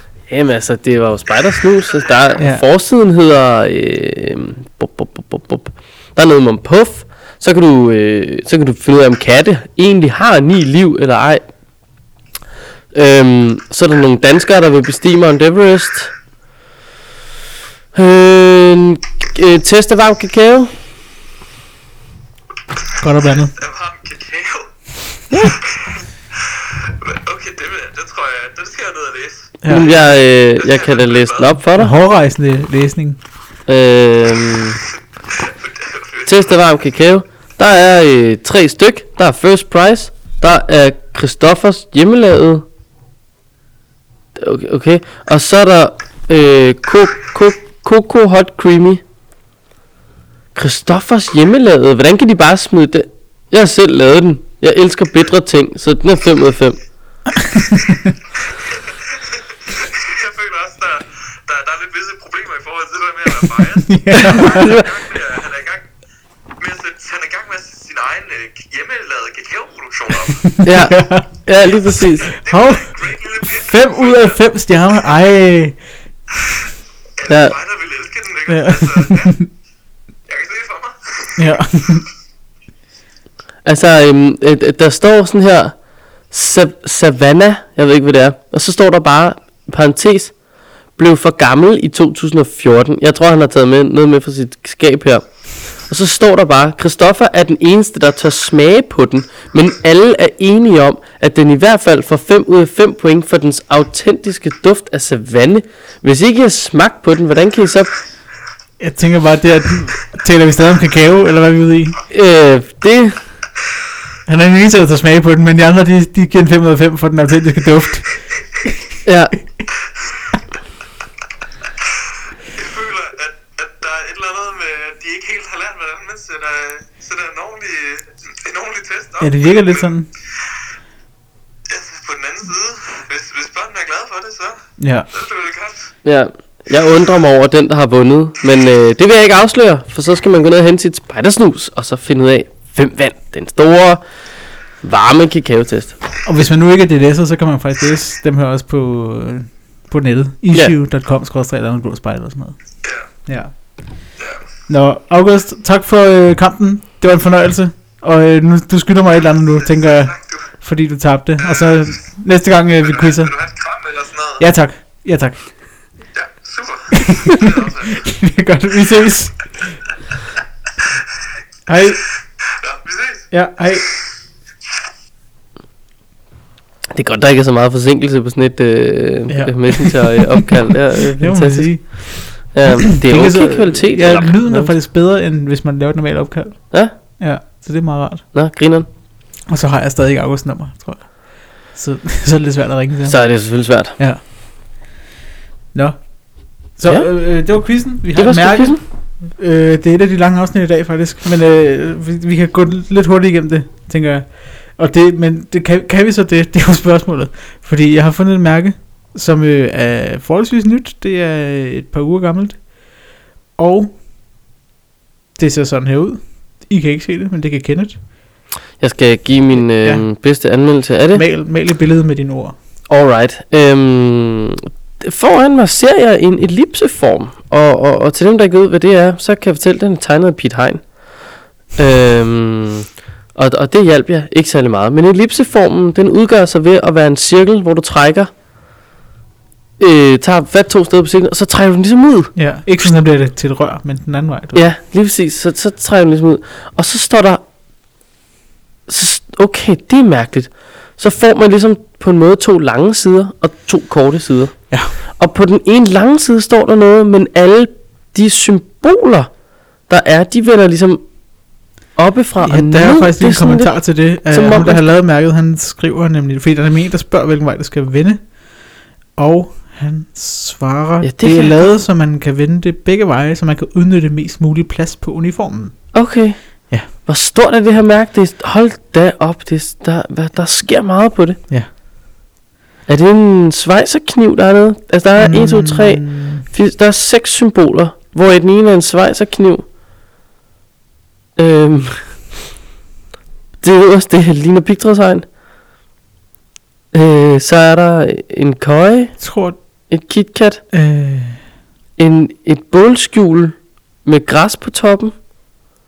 Jamen altså, det var jo Spider-Snus, så der, Ja. ja. forsiden hedder, øh, bup, bup, bup, bup, bup. der er noget med om puff, så kan, du, øh, så kan du finde ud af, om katte egentlig har ni liv eller ej. Øhm, så er der nogle danskere, der vil bestige Mount Everest. Øh, øh, test af varm kakao. Godt og blandet. Der var en kakao. Men Okay, det, vil, det tror jeg, det skal jeg ned og læse. Ja. Ja. Men jeg, øh, jeg kan da læse den op for dig. Hårrejsende læsning. Øhm, test af varm kakao. Der er øh, tre styk. Der er first prize. Der er Christoffers hjemmelavet. Okay, okay. Og så er der øh, ko, ko, Coco Hot Creamy. Christoffers hjemmelavet. Hvordan kan de bare smide det? Jeg har selv lavet den. Jeg elsker bedre ting, så den er 5 ud af 5. Jeg føler også, der, der, der er lidt visse problemer i forhold til det der med at være biased. Han er i gang med at- han er i gang med at sætte- han er i gang med at sætte sin egen øh, hjemmelavede kakaoproduktion op. Ja, ja lige præcis. Hov, Great lille pit. 5 ud af 5 stjerner. Ej, Ja. Ja. Mig, der ville elske den, ikke? Ja. Altså, ja. Jeg kan se det for mig. ja. Altså, øhm, øh, øh, der står sådan her, Sa- Savannah, jeg ved ikke, hvad det er, og så står der bare, parentes, blev for gammel i 2014. Jeg tror, han har taget med, noget med fra sit skab her. Og så står der bare, Christoffer er den eneste, der tør smage på den, men alle er enige om, at den i hvert fald får 5 ud af 5 point for dens autentiske duft af savanne. Hvis ikke I har smagt på den, hvordan kan I så... Jeg tænker bare, det er, taler vi stadig om kakao, eller hvad er vi ude i? Øh, det... Han er den eneste, der tager smage på den, men de andre, de, de giver en 5 ud af 5 for den autentiske duft. Ja, Jeg føler, at, at der er et eller andet med, at de ikke helt har lært, hvordan man sætter, sætter en, ordentlig, en ordentlig test op. Ja, det virker lidt sådan. Altså, på den anden side, hvis, hvis børnene er glade for det, så, Ja. så er det vel godt. ja. Jeg undrer mig over den, der har vundet, men øh, det vil jeg ikke afsløre, for så skal man gå ned og hente sit spejdersnus, og så finde ud af, hvem vandt den store varme kakaotest. Og hvis man nu ikke er DDS'er, så kan man faktisk læse dem her også på, øh, på nettet. issue.com skrådstræk eller grå spejl eller sådan noget. Ja. Ja. Nå, August, tak for øh, kampen. Det var en fornøjelse. Og øh, nu, du skylder mig et eller andet nu, tænker jeg, Tak, du. fordi du tabte. Og så øh, næste gang øh, vi Vil du have- quizzer. Vil du have et kram eller sådan noget? Ja tak. Ja tak. ja super. Det er også- det er godt. Vi ses. Hej. Nå, vi ses. Ja, hej. Det er godt, der ikke er så meget forsinkelse på sådan et øh, Ja. ja. messenger-opkald. Ja, øh, Det må man fantastisk. sige. Ja, det er kan okay så- kvalitet. Ja, eller- lyden er faktisk bedre, end hvis man laver et normalt opkald. Ja. Ja, så det er meget rart. Nå, grineren. Og så har jeg stadig ikke Augusts nummer, tror jeg. Så, så er det lidt svært at ringe til ham. Så er det selvfølgelig svært. Nå. Så Ja. ja. øh, det var quizzen. Vi har Det var et sgu mærke. quizzen. Øh, det er et af de lange afsnit i dag, faktisk. Men øh, vi, vi kan gå lidt hurtigt igennem det, tænker jeg. Og det, men det, kan, kan vi så det? Det er jo spørgsmålet. Fordi jeg har fundet et mærke, som øh, er forholdsvis nyt. Det er øh, et par uger gammelt. Og det ser sådan her ud. I kan ikke se det, men det kan Kenneth. Jeg skal give min øh, Ja. bedste anmeldelse af det. Mal, mal et billede med dine ord. Alright. Øhm, foran mig ser jeg en ellipseform, og, og, og til dem, der ikke ved, hvad det er, så kan jeg fortælle, at den er tegnet af Pete Hein. Øhm, og, og det hjalp jeg ikke særlig meget. Men ellipseformen, den udgør sig ved at være en cirkel, hvor du trækker, øh, tager fat to steder på cirklen, og så trækker du den ligesom ud. Ja. Ikke sådan, at det bliver det til et rør, men den anden vej. Du. Ja, lige præcis. Så, så træder den ligesom ud. Og så står der... Så, s- okay, det er mærkeligt. Så får man ligesom på en måde to lange sider og to korte sider. Ja. Og på den ene lange side står der noget, men alle de symboler, der er, de vender ligesom oppefra Ja, og der er ned. faktisk Det lige sådan en kommentar til det. Uh, som om, ham, der at- har lavet mærket, han skriver nemlig, fordi der er nemlig en, der spørger, hvilken vej det skal vende. Og han svarer, Ja, ja, det det, det er kan- lavet, så man kan vende det begge veje, så man kan udnytte mest mulig plads på uniformen. Lidt, okay. Ja. Hvor stort er det her mærke? Det er, hold da op, det er, der, hvad, der sker meget på det. Ja. Er det en svejserkniv dernede? Altså der er 1, 2, 3, øh, Fordi Der er seks symboler, hvor den ene er en svejserkniv. Øhm, det øverste det ligner pigtrådshegn. Øh, så er der en køje, Jeg tror, et KitKat, øh, en, et bålskjul med græs på toppen